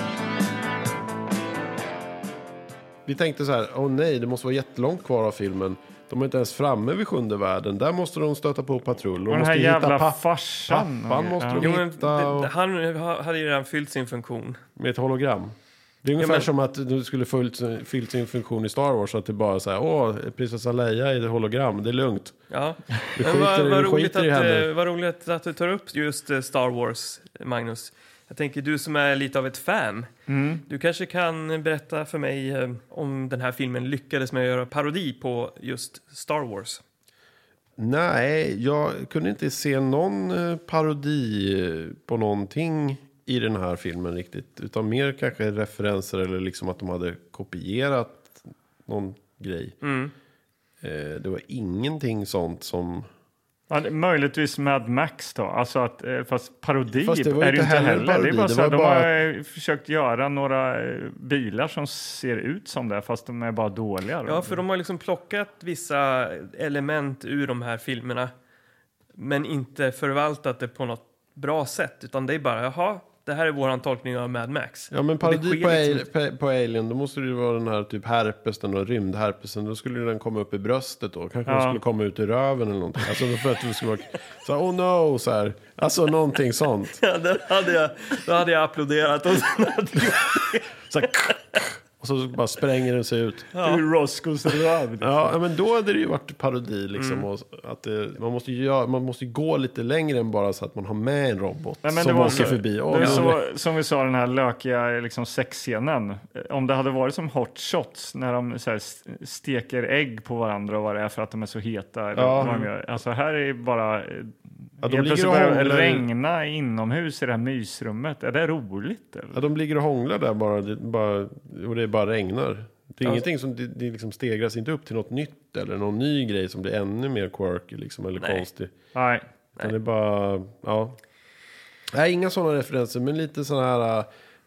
Vi tänkte så här, åh nej, det måste vara jättelångt kvar av filmen. De är inte ens framme vid sjunde världen. Där måste de stöta på patrull. De Och den måste här hitta jävla pappa. farsan. pappan måste de- Jo, men, Hitta det- och- han hade ju redan fyllt sin funktion. Med ett hologram. Det är ungefär men- som att du skulle fyllt, fyllt sin funktion i Star Wars. Att det bara så här, åh, prinsessa Leia är ett hologram, det är lugnt. Ja. Vi Men vad, skiter, vad, vi roligt skiter att, i henne. eh, vad roligt att du tar upp just eh, Star Wars, Magnus. Jag tänker, du som är lite av ett fan, Mm. du kanske kan berätta för mig eh, om den här filmen lyckades med att göra parodi på just Star Wars. Nej, jag kunde inte se någon eh, parodi eh, på någonting i den här filmen riktigt. Utan mer kanske referenser eller liksom att de hade kopierat någon grej. Eh, Det var ingenting sånt som... Ja, det- möjligtvis Mad Max då. Alltså att, eh, fast parodi Fast det var är ju det ju inte inte heller. heller Det är parodi, bara det så här, var de bara- har eh, försökt göra några eh, bilar som ser ut som det, fast de är bara dåliga. Då. Ja, för de har liksom plockat vissa element ur de här filmerna men inte förvaltat det på något bra sätt, utan det är bara, jaha, det här är vår tolkning av Mad Max. Ja men Och det parodi sker på, liksom al- på, på Alien, då måste det ju vara den här typ herpesen och rymdherpesen. Då skulle ju den komma upp i bröstet då. Kanske Ja. den skulle komma ut i röven eller någonting. Alltså för att det skulle vara så här, oh no, så här. Alltså någonting sånt. Ja, då hade jag, då hade jag applåderat. Och sen hade jag... Så här, och så bara spränger den sig ut. Ur Roscos röv. Ja, ja, men då hade det ju varit parodi liksom. Mm. Och att det, man, måste ju göra, man måste ju gå lite längre än bara så att man har med en robot Nej, men som det var åker så- förbi. det Oh, är så, som vi sa, den här lökiga liksom, sexscenen. Eh, Om det hade varit som hot shots när de så här, s- steker ägg på varandra och vad det är för att de är så heta. Eller Ja. vad de gör. Alltså här är bara... eh, Ja, de helt ligger plötsligt och börjar det hånglar i- regna inomhus i det här mysrummet. Är det roligt? Eller? Ja, de ligger och hånglar där bara, det, bara och det bara regnar. Det är ingenting som, det, det liksom stegras inte upp till något nytt eller någon ny grej som blir ännu mer quirky liksom, eller Nej. konstig. Nej. Utan det är bara, ja. Nej, inga sådana referenser, men lite sådana här,